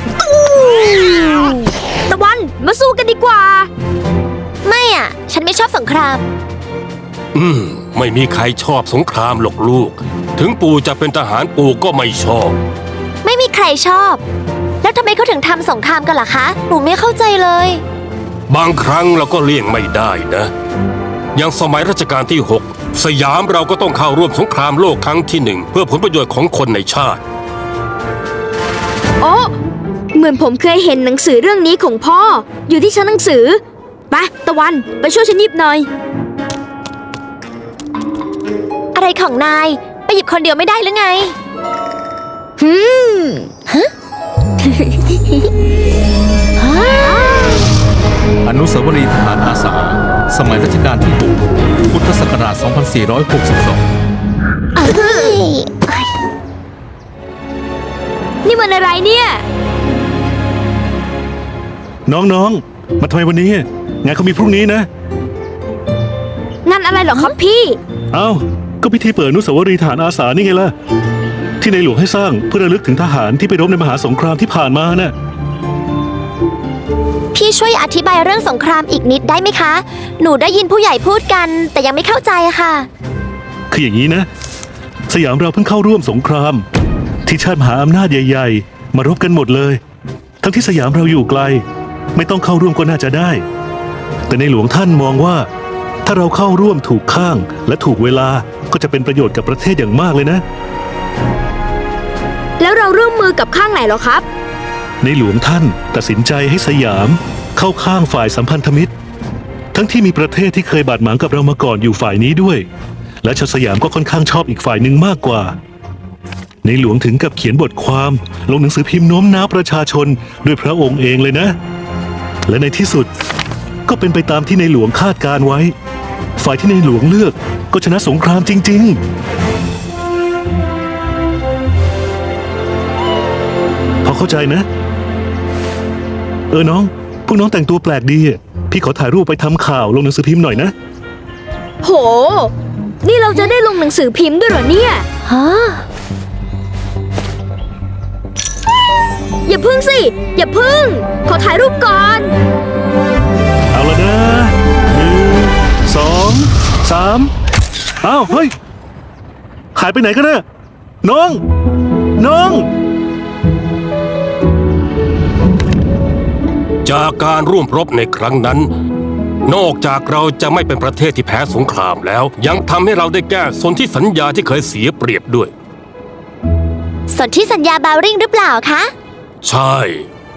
ตูตะวันมาสู้กันดีกว่า ไม่อะ ฉันไม่ชอบสงคราม อืม ไม่มีใครชอบสงครามหรอกลูก ถึงปู่จะเป็นทหารปู่ก็ไม่ชอบ ไม่มีใครชอบ แล้วทำไมเขาถึงทำสงครามกันล่ะคะหนูไม่เข้าใจเลย บางครั้งเราก็เลี่ยงไม่ได้นะ อย่างสมัยรัชกาลที่ 6 สยามเราก็ต้องเข้าร่วมสงครามโลกครั้งที่หนึ่งเพื่อผลประโยชน์ของคนในชาติ โอ้เหมือนผมเคยเห็นหนังสือเรื่องนี้ของพ่อ อยู่ที่ชั้นหนังสือไปตะวันไปช่วยฉันหยิบหน่อย อะไรของนาย ไปหยิบคนเดียวไม่ได้หรือไงหืมอนุสาวรีย์ทหารอาสา สมัยรัชกาลที่ 6 พุทธศักราช 2462 นี่มันอะไรเนี่ย น้องๆ มาทำไมวันนี้ งานเขามีพรุ่งนี้นะ งานอะไรเหรอครับพี่ เอ้า ก็พิธีเปิดอนุสาวรีย์ฐานอาสานี่ไงล่ะ ที่ในหลวงให้สร้างเพื่อระลึกถึงทหารที่ไปรบในมหาสงครามที่ผ่านมาน่ะ พี่ช่วยอธิบายเรื่องสงครามอีกนิดได้ไหมคะ หนูได้ยินผู้ใหญ่พูดกัน แต่ยังไม่เข้าใจอะค่ะ คืออย่างนี้นะ สยามเราเพิ่งเข้าร่วมสงคราม ที่ชาติมหาอำนาจใหญ่ ๆ มารบกันหมดเลย ทั้งที่สยามเราอยู่ไกล ไม่ต้องเข้าร่วมก็น่าจะได้ แต่ในหลวงท่านมองว่า ถ้าเราเข้าร่วมถูกข้างและถูกเวลาก็จะเป็นประโยชน์กับประเทศอย่างมากเลยนะ แล้วเราร่วมมือกับข้างไหนเหรอครับ ในหลวงท่านตัดสินใจให้สยาม เข้าข้างฝ่ายสัมพันธมิตร ทั้งที่มีประเทศที่เคยบาดหมางกับเรามาก่อนอยู่ฝ่ายนี้ด้วย และชาวสยามก็ค่อนข้างชอบอีกฝ่ายหนึ่งมากกว่า ในหลวงถึงกับเขียนบทความ ลงหนังสือพิมพ์โน้มน้าวประชาชนด้วยพระองค์เองเลยนะ และในที่สุดก็เป็นไปตามที่ในหลวงคาดการไว้ ฝ่ายที่ในหลวงเลือกก็ชนะสงครามจริง ๆ พอเข้าใจนะ เออน้อง พวกน้องแต่งตัวแปลกดี พี่ขอถ่ายรูปไปทำข่าวลงหนังสือพิมพ์หน่อยนะ โห นี่เราจะได้ลงหนังสือพิมพ์ด้วยเหรอเนี่ย ฮะ อย่าพึ่งสิ อย่าพึ่ง ขอถ่ายรูปก่อน เอาละนะหนึ่งสองสามอ้าวเฮ้ย หายไปไหนกันนะน้อง น้อง จากการร่วมรบในครั้งนั้น นอกจากเราจะไม่เป็นประเทศที่แพ้สงครามแล้ว ยังทำให้เราได้แก้สนที่สัญญาที่เคยเสียเปรียบด้วย สนที่สัญญาบาวริงหรือเปล่าคะ ใช่